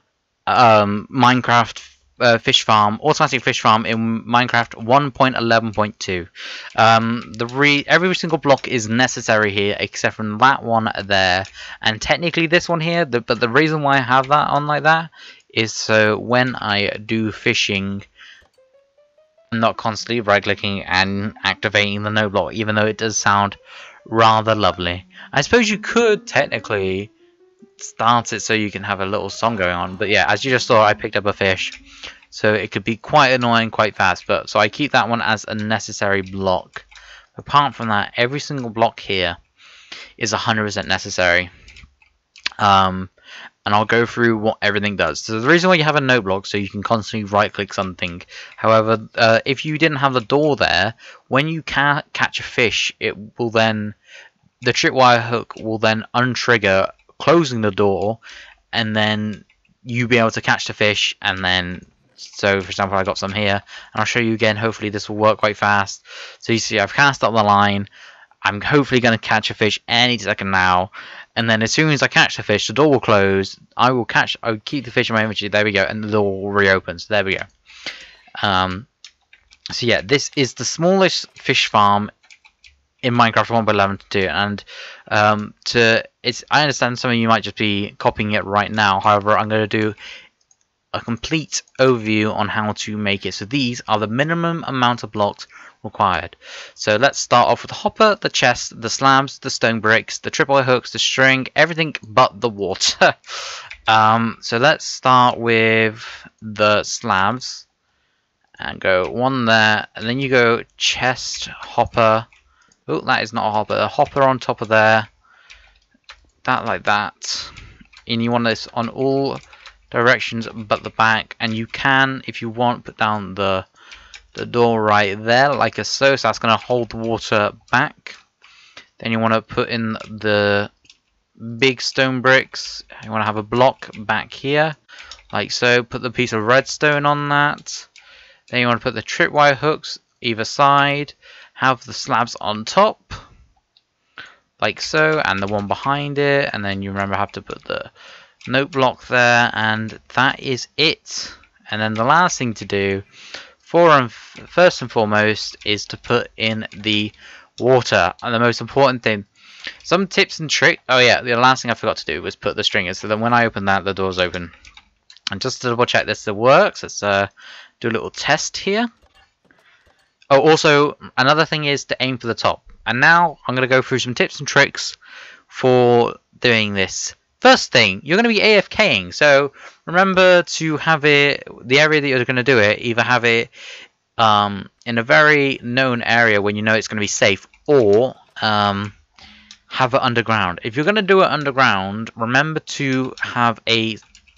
um, Minecraft uh, fish farm, automatic fish farm in Minecraft 1.11.2. Um, the re every single block is necessary here, except from that one there, and technically this one here, the, but the reason why I have that on like that is so when I do fishing not constantly right clicking and activating the note block, even though it does sound rather lovely. I suppose you could technically start it so you can have a little song going on, but yeah, as you just saw, I picked up a fish, so it could be quite annoying quite fast, but so I keep that one as a necessary block. Apart from that, every single block here is 100% necessary. Um, and I'll go through what everything does. So the reason why you have a note block so you can constantly right click something. However, uh, if you didn't have the door there, when you ca catch a fish, it will then the tripwire hook will then untrigger closing the door, and then you'll be able to catch the fish, and then so for example I got some here, and I'll show you again. Hopefully this will work quite fast. So you see I've cast up the line. I'm hopefully going to catch a fish any second now and then as soon as I catch the fish, the door will close. I will catch, I will keep the fish in my inventory. There we go, and the door will reopen. So there we go. Um, so yeah, this is the smallest fish farm in Minecraft 1.11.2, and um, to it's. I understand some of you might just be copying it right now. However, I'm going to do a complete overview on how to make it. So these are the minimum amount of blocks required. So let's start off with the hopper, the chest, the slabs, the stone bricks, the tripwire hooks, the string, everything but the water. um, so let's start with the slabs and go one there and then you go chest, hopper. Oh, that is not a hopper. A hopper on top of there. That like that. And you want this on all directions but the back. And you can if you want put down the the door right there like so. So that's going to hold the water back. Then you want to put in the big stone bricks. You want to have a block back here like so. Put the piece of redstone on that. Then you want to put the tripwire hooks either side. Have the slabs on top like so and the one behind it. And then you remember have to put the note block there and that is it. And then the last thing to do for and first and foremost is to put in the water. And the most important thing some tips and tricks oh yeah the last thing I forgot to do was put the stringers. So then when I open that the door's open. And just to double check this works let's uh, do a little test here. Oh also another thing is to aim for the top. And now I'm going to go through some tips and tricks for doing this First thing, you're going to be AFKing, so remember to have it, the area that you're going to do it, either have it um, in a very known area when you know it's going to be safe, or um, have it underground. If you're going to do it underground, remember to have a